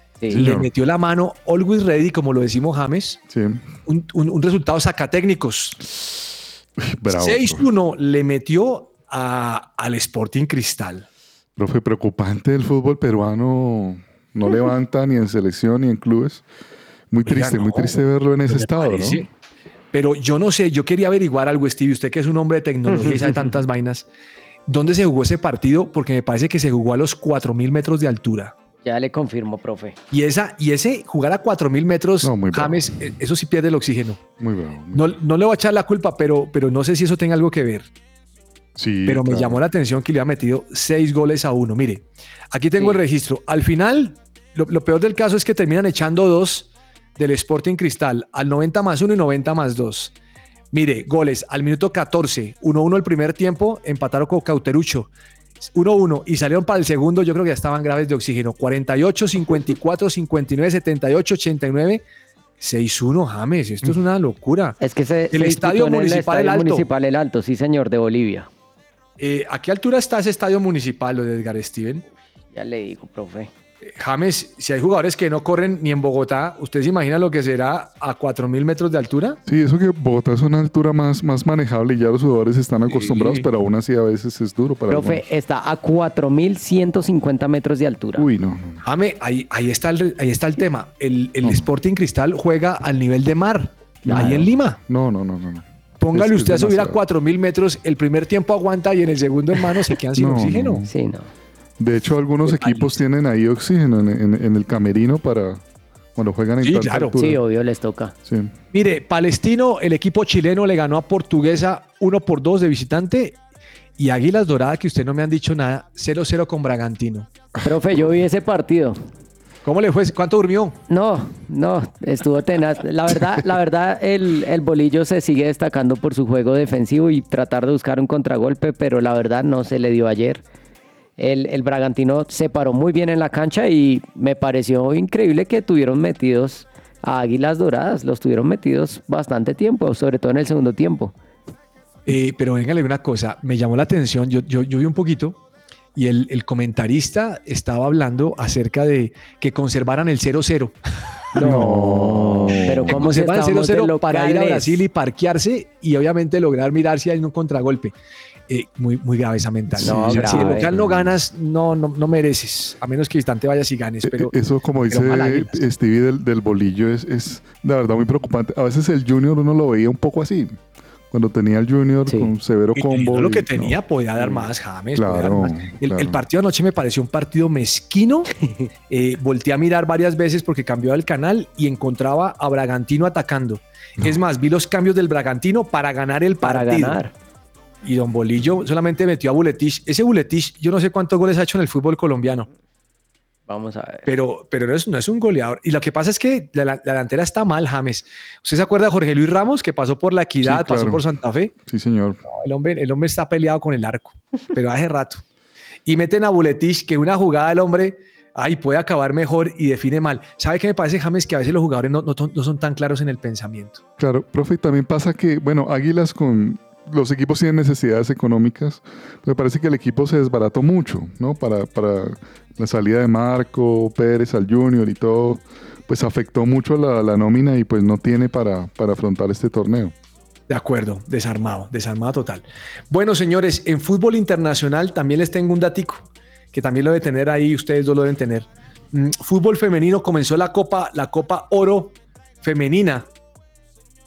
Sí. Le señor. metió la mano Always Ready, como lo decimos James, Sí. un, un, un resultado sacatécnicos. Uy, Bravo. profe. 6-1 le metió a- al Sporting Cristal. Profe, preocupante el fútbol peruano. No levanta ni en selección ni en clubes. Muy Oiga, triste, muy triste verlo en ese estado, parece. ¿no? Pero yo no sé, yo quería averiguar algo, Stevie, usted que es un hombre de tecnología y sabe tantas vainas. ¿Dónde se jugó ese partido? Porque me parece que se jugó a los 4.000 metros de altura. Ya le confirmo, profe. Y, esa, y ese jugar a 4.000 metros, No, muy bravo. James, eh, eso sí pierde el oxígeno. Muy bravo. muy- No, no le voy a echar la culpa, pero, pero no sé si eso tenga algo que ver. Sí, pero me claro. llamó la atención que le ha metido seis goles a uno. Mire, aquí tengo Sí. el registro. Al final, lo, lo peor del caso es que terminan echando dos del Sporting Cristal al 90 más 1 y 90 más 2. Mire, goles al minuto 14, 1-1 el primer tiempo, empataron con Cauterucho. 1-1 y salieron para el segundo, yo creo que ya estaban graves de oxígeno. 48, 54, 59, 78, 89, 6-1, James. Esto es una locura. Es que se, El se Estadio en Municipal El Alto. Municipal El Alto, sí, señor, de Bolivia. Eh, ¿A qué altura está ese estadio municipal, lo de Edgar Steven? Ya le digo, profe. James, si hay jugadores que no corren ni en Bogotá, ¿usted se imagina lo que será a 4.000 metros de altura? Sí, eso que Bogotá es una altura más, más manejable y ya los jugadores están acostumbrados, pero aún así a veces es duro para Profe, algunos. está a 4.150 metros de altura. Uy, no. Jame, ahí, ahí, está, el, ahí está el tema. El, el Sporting Cristal juega al nivel de mar, Claro. ahí en Lima. No, no, no, no, no. Póngale Es- usted a es subir a demasiado. 4.000 metros, el primer tiempo aguanta y en el segundo, hermano, se quedan sin No, oxígeno. no. Sí, no. De hecho, algunos equipos tienen ahí oxígeno en, en- en el camerino para cuando juegan en Sí, tanta claro. altura. Sí, obvio, les toca. Sí. Mire, Palestino, el equipo chileno le ganó a Portuguesa 1 por 2 de visitante y Águilas Doradas, que usted no me han dicho nada, 0-0 con Bragantino. Profe, yo vi ese partido. ¿Cómo le fue? ¿Cuánto durmió? No, no, estuvo tenaz. La verdad, la verdad, el, el bolillo se sigue destacando por su juego defensivo y tratar de buscar un contragolpe, pero la verdad no se le dio ayer. El, el Bragantino se paró muy bien en la cancha y me pareció increíble que tuvieron metidos a Águilas Doradas. Los tuvieron metidos bastante tiempo, sobre todo en el segundo tiempo. Eh, pero véngale una cosa, me llamó la atención, yo, yo, yo vi un poquito y el, el comentarista estaba hablando acerca de que conservaran el 0-0. No, pero Que ¿cómo se el estamos de 0-0 para ir a? Brasil y parquearse y obviamente lograr mirar si hay un contragolpe. Eh, muy, muy grave esa mentalidad. No, si grave. local no ganas, no, no, no mereces, a menos que distante vayas y ganes. Pero Eh, Eso, como dice. Stevie del, del bolillo, es, es la verdad muy preocupante. A veces el Junior uno lo veía un poco así, cuando tenía el Junior Sí. con severo Y combo. lo y que no. tenía, podía dar más, James. podía Claro, dar más. El, claro. el partido anoche me pareció un partido mezquino. Eh, volteé a mirar varias veces porque cambió el canal y encontraba a Bragantino atacando. Es más, vi los cambios del Bragantino para ganar el Para partido. ganar. Y don Bolillo solamente metió a Buletich. Ese Buletich, yo no sé cuántos goles ha hecho en el fútbol colombiano, Vamos a ver. pero, pero no, es, no es un goleador. Y lo que pasa es que la, la delantera está mal, James. ¿Usted se acuerda de Jorge Luis Ramos, que pasó por la Equidad, Sí, pasó por Santa Fe? Sí, señor. El hombre, el hombre está peleado con el arco, pero hace rato. Y meten a Buletich, que una jugada del hombre, ay, puede acabar mejor y define mal. ¿Sabe qué me parece, James? Que a veces los jugadores no, no, no son tan claros en el pensamiento. Claro, profe, y también pasa que, bueno, Águilas con los equipos tienen necesidades económicas. Me parece que el equipo se desbarató mucho, ¿no? Para, para la salida de Marco, Pérez al Junior y todo, pues afectó mucho la, la nómina y pues no tiene para, para afrontar este torneo. De acuerdo, desarmado, desarmado total. Bueno, señores, en fútbol internacional también les tengo un datico, que también lo deben tener ahí, ustedes dos lo deben tener. Mm, Fútbol femenino comenzó la Copa, la Copa Oro femenina.